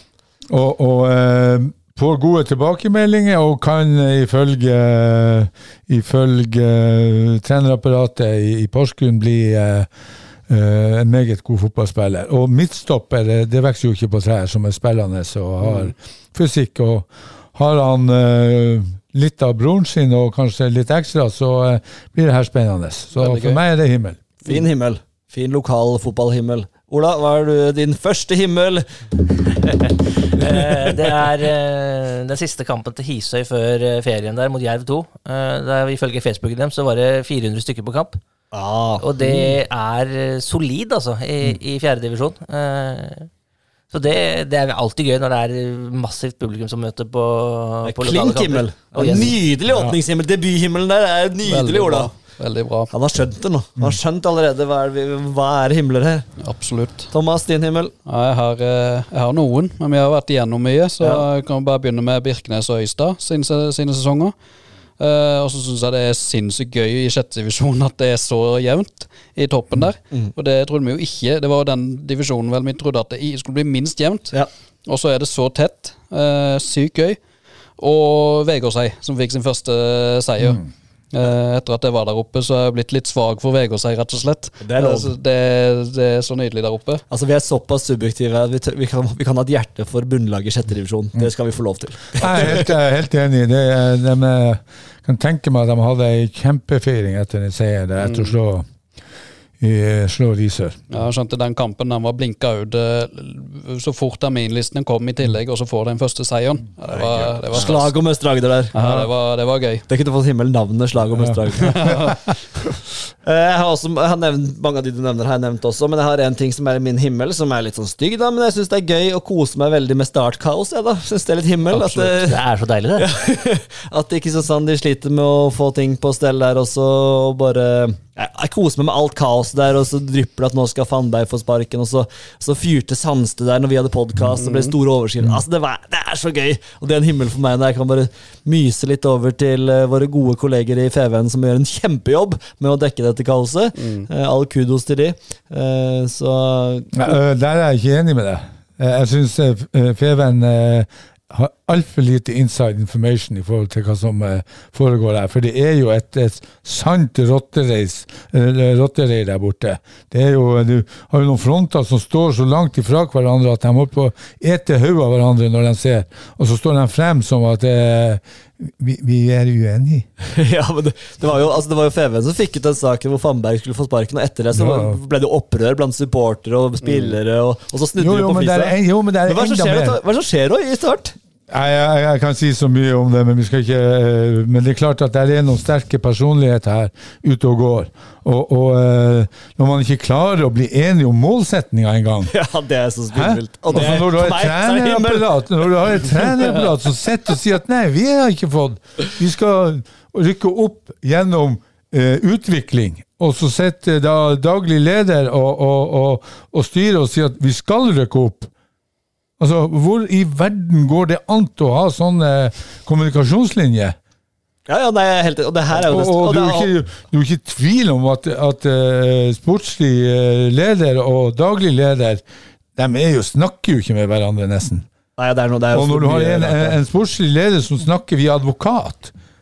Og, og uh, får gode tilbakemeldinger og kan ifølge, ifølge trenerapparatet i, i Porsgrunn bli eh, eh, en meget god fotballspiller. Og midtstopper, eh, det vokser jo ikke på trær, som er spillende og har fysikk. Og har han uh, litt av broren sin og kanskje litt ekstra, så uh, blir det her spennende. Så for meg er det himmel. Fin himmel. Fin lokal fotballhimmel. Ola, hva er du, din første himmel? Det er den siste kampen til Hisøy før ferien der, mot Jerv 2. Eh, der Ifølge Facebooken dem så var det 400 stykker på kamp. Ah, Og det er eh, solid, altså, i, i fjerde divisjon. Eh, så det, det er alltid gøy når det er massivt publikum som møter på, på lokale kamper. Oh, yes. Nydelig åpningshimmel. Debuthimmelen der er nydelig, Ola. Veldig bra. Han har skjønt det nå. Han har skjønt allerede hva er, vi- hva er himler her. Absolutt. Thomas, din himmel? Ja, jeg, har, eh, jeg har noen, men vi har vært igjennom mye, så Ja. jeg kan bare begynne med Birkenes og Øystad sine, sine sesonger. Eh, og så syns jeg det er sinnssykt gøy i sjette divisjon at det er så jevnt i toppen der. Og det trodde vi jo ikke. Det var jo den divisjonen vel vi trodde at det skulle bli minst jevnt. Ja. Og så er det så tett. Uh, sykt gøy. Og Vegårshei, som fikk sin første seier. Eh, etter at jeg var der oppe, så er jeg blitt litt svak for Vegårshei, rett og slett. Det er lov. Altså, det, det er så nydelig der oppe. Altså, Vi er såpass subjektive at vi, vi, kan, vi kan ha et hjerte for bunnlaget i sjette divisjon. Det skal vi få lov til. Jeg er helt, helt enig. Det, de, de, eh, kan tenke meg at de hadde ei kjempefeiring etter en seier å slå, de sør. Ja, jeg skjønte den kampen den var blinka ut eh, så fort terminlistene kom i tillegg, og så får den første seieren. Det var, det var. Slag om Østre Agder der. Ja, det var, det var gøy. Det kunne fått himmel navnet Slag om Østre Agder. Eh, jeg har, også, jeg har nevnt, mange av de du nevner, har jeg nevnt også, men jeg har en ting som er i min himmel, som er litt sånn stygg, da, men jeg syns det er gøy å kose meg veldig med startkaos. Jeg, da. Synes det er litt himmel. At, Det det, er så deilig, det. at ikke så sånn de sliter med å få ting på stell der også, og bare jeg, jeg koser meg med alt kaoset der, og så drypper det at nå skal Fandberg få sparken, og så, så fyrte Sandstø der når vi hadde podkast, og ble store overskrifter. Altså, det, var, det er så gøy! Og det er en himmel for meg når jeg kan bare myse litt over til eh, våre gode kolleger i FVN som gjør en kjempejobb med å dekke dette kaoset. Eh, all kudos til de. Eh, så Ja, Der er jeg ikke enig med deg. Jeg syns FVN altfor lite inside information i forhold til hva som eh, foregår her. For det er jo et, et sant rottereir der borte. Det er jo, Du har jo noen fronter som står så langt ifra hverandre at de holder på å ete hodet av hverandre når de ser, og så står de frem som at eh, vi, vi er uenige. ja, men det, det var jo, altså, det var jo FVN som fikk ut den saken hvor Fannberg skulle få sparken, og etter det så Ja. ble det opprør blant supportere og spillere, og, og så snudde Jo, de jo, på men det er, flisa. jo, men det er Men hva er det enda som skjer, mer. hva er det som skjer nå i start? Jeg, jeg, jeg kan si så mye om det, men ikke eh, Men det er klart at det er noen sterke personligheter her ute og går. Og, og eh, når man ikke klarer å bli enige om målsettinga engang Ja, det er så spinnvilt. Og det når du har et er trenerapparat trenerapparat som sitter og sier at nei, vi har ikke fått Vi skal rykke opp gjennom eh, utvikling. Og så sitter da daglig leder og, og, og, og styrer og sier at vi skal rykke opp. Altså, Hvor i verden går det an å ha sånne kommunikasjonslinjer? Ja, ja, nei, er helt, og det her er jo Og, det, og og du er jo ikke, ikke tvil om at, at uh, sportslig eh, leder og daglig leder de er jo, snakker jo ikke med hverandre, nesten. nei, det er noe, det er jo Og når du har en, en sportslig leder som snakker via advokat,